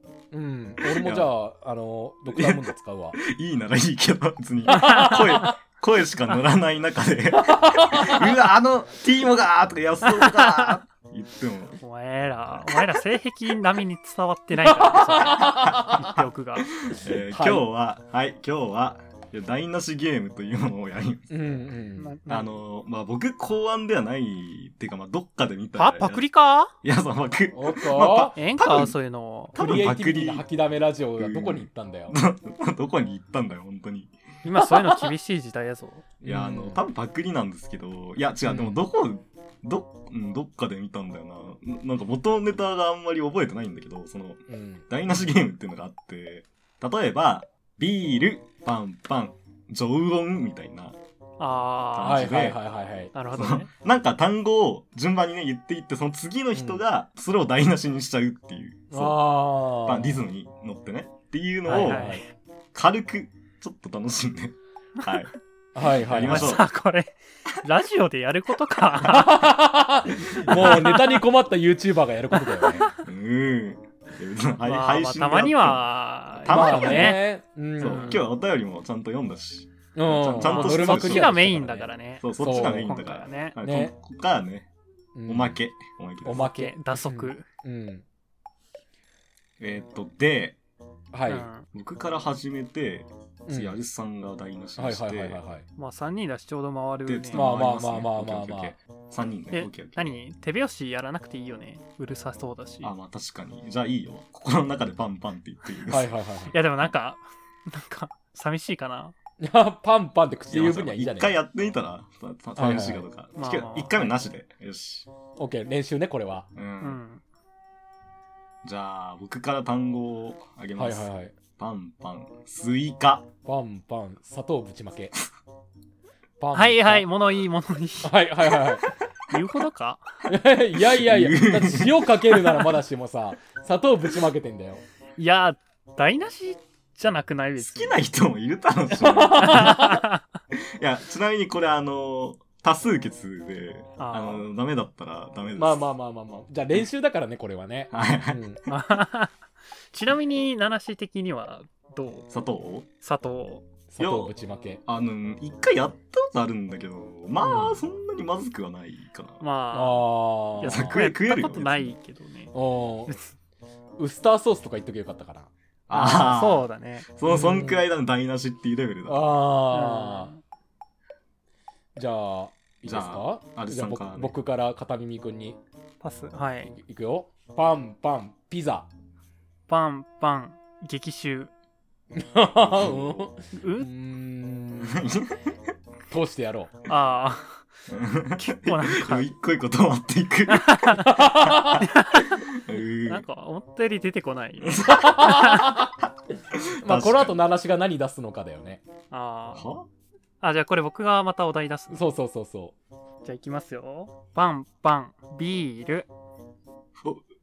うん俺もじゃああのドクタームンド使うわいいならいいけど、別 に。声、声しか乗らない中で。うわ、あの、ティーモがーとか安男がー言っても。 お前ら、お前ら性癖並みに伝わってないから、ね、それ言っておくが。えーはい今日は、はい、今日は、いや台無しゲームというものをやります。うんうんあのー、まあ、僕考案ではない、っていうか、まあ、どっかで見た。パパクリかいや、そう、パク、おっまとええん多か分そういうの。多ク分リエパイティクビティリの、吐きだめラジオがどこに行ったんだよ どこに行ったんだよ、本当に。今そういうの厳しい時代やぞ。いや、あうの、ん多分パクリなんですけど、いや、違う、でも、どこ、ど、うんどっかで見たんだよな。ななんか、元ネタがあんまり覚えてないんだけど、その、うん台無しゲームっていうのがあって、例えば、ビール、パンパン、常温みたいな。あはい感じではいはいはいはいあ、なるほどね。 なんか単語を順番にね、言っていって、その次の人が、それを台無しにしちゃうっていう。そうあまあ、リズムムに乗ってね。っていうはいのをは、い軽く、ちょっと楽しん で。はい。はいはやいりはまいしょうさあ、これ、ラジオでやることか。もうネタに困った YouTuber がやることだよね。うーん。別に配まあ配ま信でやっあたてもまに。は、たまにはねまあね。うそん。う、うん今日はお便りもちゃんと読んだし。ちゃんとノルマそっクちリアがメインだからね。ね。そう、そっちがメイン今だか回らは。ね。はい、ねここからはね、うんおま。け。おまけです。おまけ。打足。うん。えーっと、で、はい。ううんん僕から始めて、はい次、アルスさんが台無しはいにはしいはいて、はい。まあ3人だしちょうど回るで、ねちょっ。とまあ回りすねまあまあまあまあオッケーオッケーオッケー三人ね。えオッケーオッケー何手拍子やらなくていいよね。うるさそうだし。いあ、まあ確かに。じゃあいいよ。心の中でパンパンって言っていいです。はいはいはいはい。やでもなんか、 なんか、寂しいかな。いや、パンパンって口で言う分にはいいじゃね一え回やってみたら、たた試しがとか。まあ一回一回目なしで。よし。オッケー、練習ね、これは。う。うんん。じゃあ、僕から単語をあげはまいす。はいはい。パンパン、スイカ。パンパン、砂糖ぶちまけ。パンパンはいはい、は物いい、物いい。いはいは言うほどかい。いやいやいや、だって塩かけるならまだしもさ、砂糖ぶちまけてんだよ。いや、台無しじゃなくない好別きに。な人もいるだろうし。いや、ちなみにこれあの、多数決で、あーあの、ダメだったらダメです。 まあまあまあまあまあ。じゃあ練習だからね、これはね。あ。はい。うん。 ちなみに、七し的にはどう砂糖佐藤。砂糖ぶちまけ。あの、一回やったことあるんだけど、まあ、そんなにまずくはないかな。まああ、いあ。や、そ食こえやっ食えたるよことないけどね。おーウスターソースとか言っとけよかったかな。ああ、 そうだね。その、そんくらいだの台無しっていうレベル だ。あうんあ。じゃあ、いいでじすかゃあアルじゃさあんからね僕僕から片耳くんにパス。はい。いくよ。パンパン、ピザ。パンパン、激う臭。んううーんん。通してやろう。あ結 構なんかでも一個一個止まっていく。うあ、ーなんか思ったより出て こない。まあ、確かにこの後、ナナシが何出すのかだよね。あーはあ、じゃあこれ僕がまたお題出す。そうそうそうそじゃあいきますよ。パンパン、ビール。